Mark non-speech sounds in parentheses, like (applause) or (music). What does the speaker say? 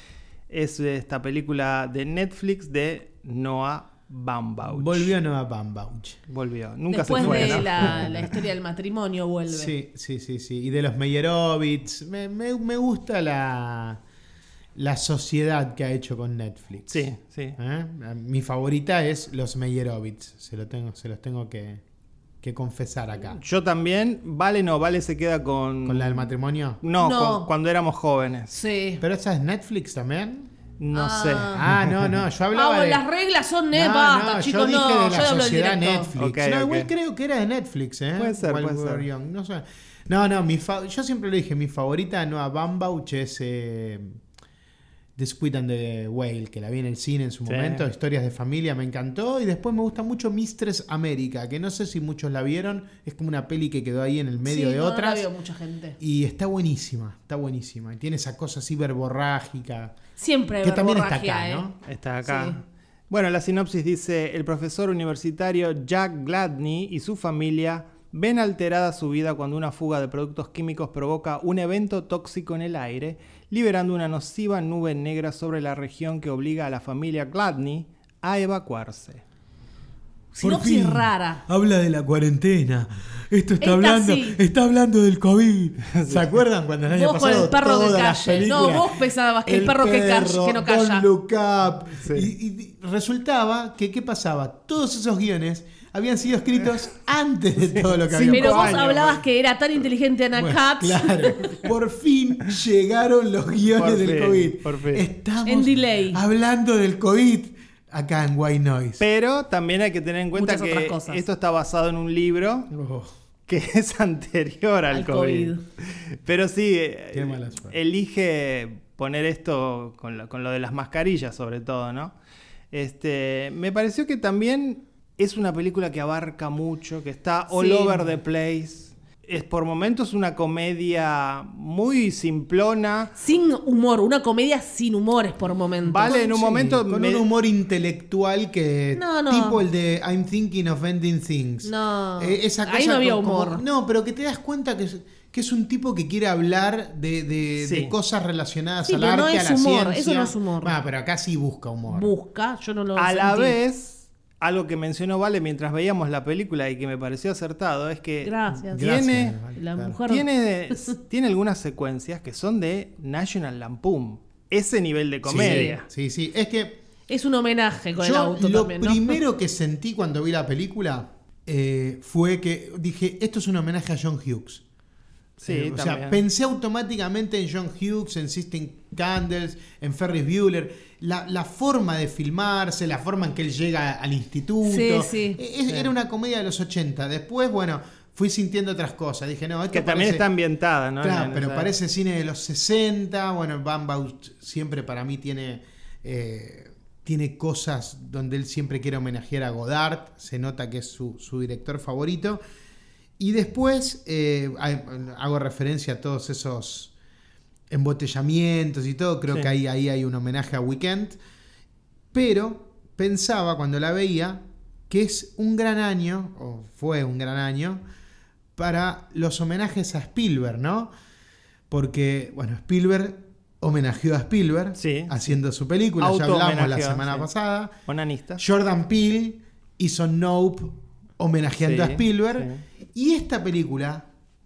Es esta película de Netflix de Noah Baumbach. Volvió Nueva Bambauch. Volvió. Nunca Después se fue, de ¿no? la, la historia del matrimonio vuelve. Sí, sí, sí, sí. Y de los Meyerovitz. Me, me- me gusta la, la sociedad que ha hecho con Netflix. Sí, sí. ¿Eh? Mi favorita es Los Meyerovitz. Se, lo tengo, se los tengo que, que confesar acá. Yo también. Vale, no, vale se queda con. ¿Con la del matrimonio? No, No. cu- cuando éramos jóvenes. Sí. ¿Pero esa es Netflix también? No Ah. sé. Ah, no, no, yo hablaba Ah, de... las reglas son net, No, Eh, basta, no, chicos, yo dije no, de yo la hablo del sociedad director. Netflix. Ok, no, igual ok. creo que era de Netflix, ¿eh? Puede ser, While puede We ser. Were Young, no sé. No, no, mi fa- yo siempre le dije, mi favorita no a Bambauch es eh, The Squid and the Whale, que la vi en el cine en su Sí. momento, historias de familia, me encantó. Y después me gusta mucho Mistress América, que no sé si muchos la vieron, es como una peli que quedó ahí en el medio Sí, de no, no la otras. veo mucha gente. y está buenísima, está buenísima. Y tiene esa cosa así verborrágica. Siempre hay Que también está verborragia, acá, ¿eh? ¿no? Está acá. Sí. Bueno, la sinopsis dice: el profesor universitario Jack Gladney y su familia ven alterada su vida cuando una fuga de productos químicos provoca un evento tóxico en el aire, liberando una nociva nube negra sobre la región que obliga a la familia Gladney a evacuarse. Sinopsis rara. Habla de la cuarentena. Esto está Esta hablando, sí. está hablando (laughs) del COVID. ¿Se acuerdan cuando el año Vos con pasado el perro que todas las calle. No, películas, vos pensabas que el perro que ca- que no calla. Don't Look Up. Sí. Y, y resultaba que qué pasaba? Todos esos guiones habían sido escritos antes de todo lo que Sí, había Pero vos años, hablabas que era tan inteligente Ana Bueno, Katz. Claro, por fin llegaron los guiones Por del fin, COVID. por fin. Estamos En delay. hablando del COVID acá en White Noise. Pero también hay que tener en cuenta Muchas que otras cosas. esto está basado en un libro Oh. que (laughs) es anterior al, Al COVID. COVID. Pero sí, eh, Qué mala suerte. elige poner esto con lo, con lo de las mascarillas, sobre todo, ¿no? Este, me pareció que también es una película que abarca mucho, que está all Sí. over the place. Es por momentos una comedia muy simplona. Sin humor, una comedia sin humores por momentos. Vale, en un Sí, momento Con me- un humor intelectual que. No, no. Tipo el de I'm thinking of ending things. No. Eh, esa cosa Ahí no había como- como- humor. no, pero que te das cuenta que es, que es un tipo que quiere hablar de, de- Sí. de cosas relacionadas Sí, al pero arte, no a es la humor, ciencia. eso no es humor. Ah, pero acá sí busca humor. Busca, yo no lo A la sentí. vez, algo que mencionó Vale mientras veíamos la película y que me pareció acertado es que Gracias. Tiene- vale, La claro. mujer. (laughs) tiene, tiene algunas secuencias que son de National Lampoon. Ese nivel de comedia. Sí, sí. sí. Es que Es un homenaje con el Yo auto lo también, ¿no? primero que sentí cuando vi la película eh, fue que dije, esto es un homenaje a John Hughes. Sí, Eh, o sea, también. pensé automáticamente en John Hughes, en Sixteen Candles, en Ferris Bueller. La, la forma de filmarse, la forma en que él llega al instituto. Sí, sí. Eh, es- Era una comedia de los 80. Después, bueno, fui sintiendo otras cosas. Dije, no, esto que también parece- está ambientada, ¿no? Claro, En- en pero esa- parece cine de los 60. Bueno, Van Baust siempre para mí tiene, eh, tiene cosas donde él siempre quiere homenajear a Godard. Se nota que es su, su director favorito. Y después eh, hay- hago referencia a todos esos embotellamientos y todo. Creo Sí. que ahí, ahí hay un homenaje a Weekend. Pero pensaba cuando la veía que es un gran año, o fue un gran año, para los homenajes a Spielberg, ¿no? Porque, bueno, Spielberg homenajeó a Spielberg Sí. haciendo su película, ya hablamos la Auto-homenajeó, semana sí. pasada. Onanista. Jordan Peele hizo Nope homenajeando Sí, a Spielberg. Y esta película